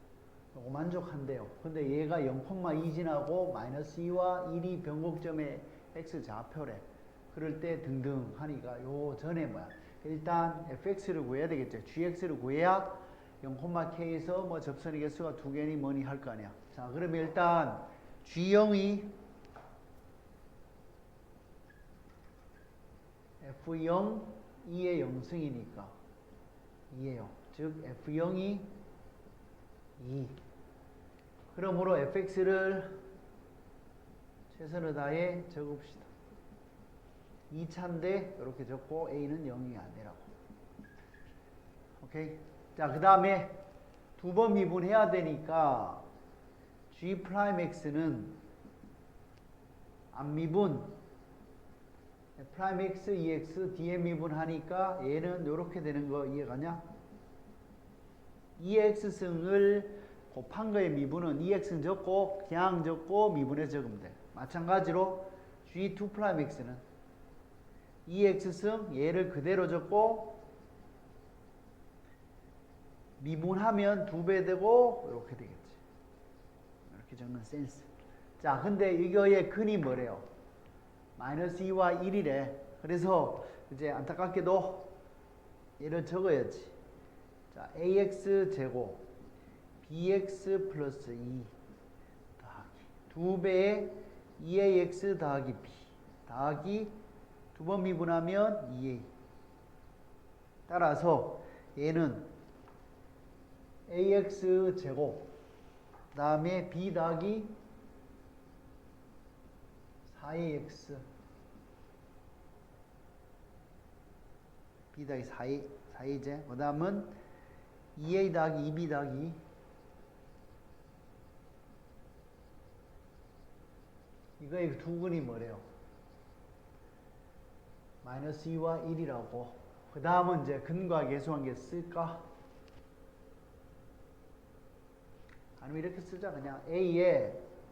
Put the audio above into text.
요거 만족한대요. 근데 얘가 0,2 지나고 마이너스 2와 1이 변곡점의 x 좌표래. 그럴 때 등등 하니까 요 전에 뭐야. 일단 fx를 구해야 되겠죠. gx를 구해야 0,k에서 뭐 접선의 개수가 두 개니 뭐니 할 거 아니야. 자, 그러면 일단 g0이 f0 2의 0승이니까 2예요. 즉 f0이 2. 그러므로 fx를 최선을 다해 적읍시다. 2차인데 이렇게 적고 a는 0이 아니라고. 오케이. 자, 그 다음에 두 번 미분해야 되니까 g 프라임 x는 안 미분 프라임 x, 2x, d에 미분하니까 얘는 이렇게 되는 거 이해가냐? 2x승을 곱한 거의 미분은 2x는 적고 그냥 적고 미분해 적으면 돼. 마찬가지로 g2 프라임 x는 2x승 얘를 그대로 적고 미분하면 두 배 되고 이렇게 되겠지. 이렇게 적는 센스. 자, 근데 이거의 근이 뭐래요? 마이너스 2와 1이래. 그래서 이제 안타깝게도 얘를 적어야지. 자, ax 제곱 bx 플러스 2 더하기 두 배의 2ax 더하기 b 더하기 두 번 미분하면 2a 따라서 얘는 ax 제곱 다음에 b 더하기 4ax b 더하기 4a 4a제. 그 다음은 2a 더하기 2b 더하기. 이거의 두 근이 뭐래요? 마이너스 2와 1이라고. 그 다음은 이제 근과 계수관계 쓸까? 아니면 이렇게 쓰자. 그냥 a에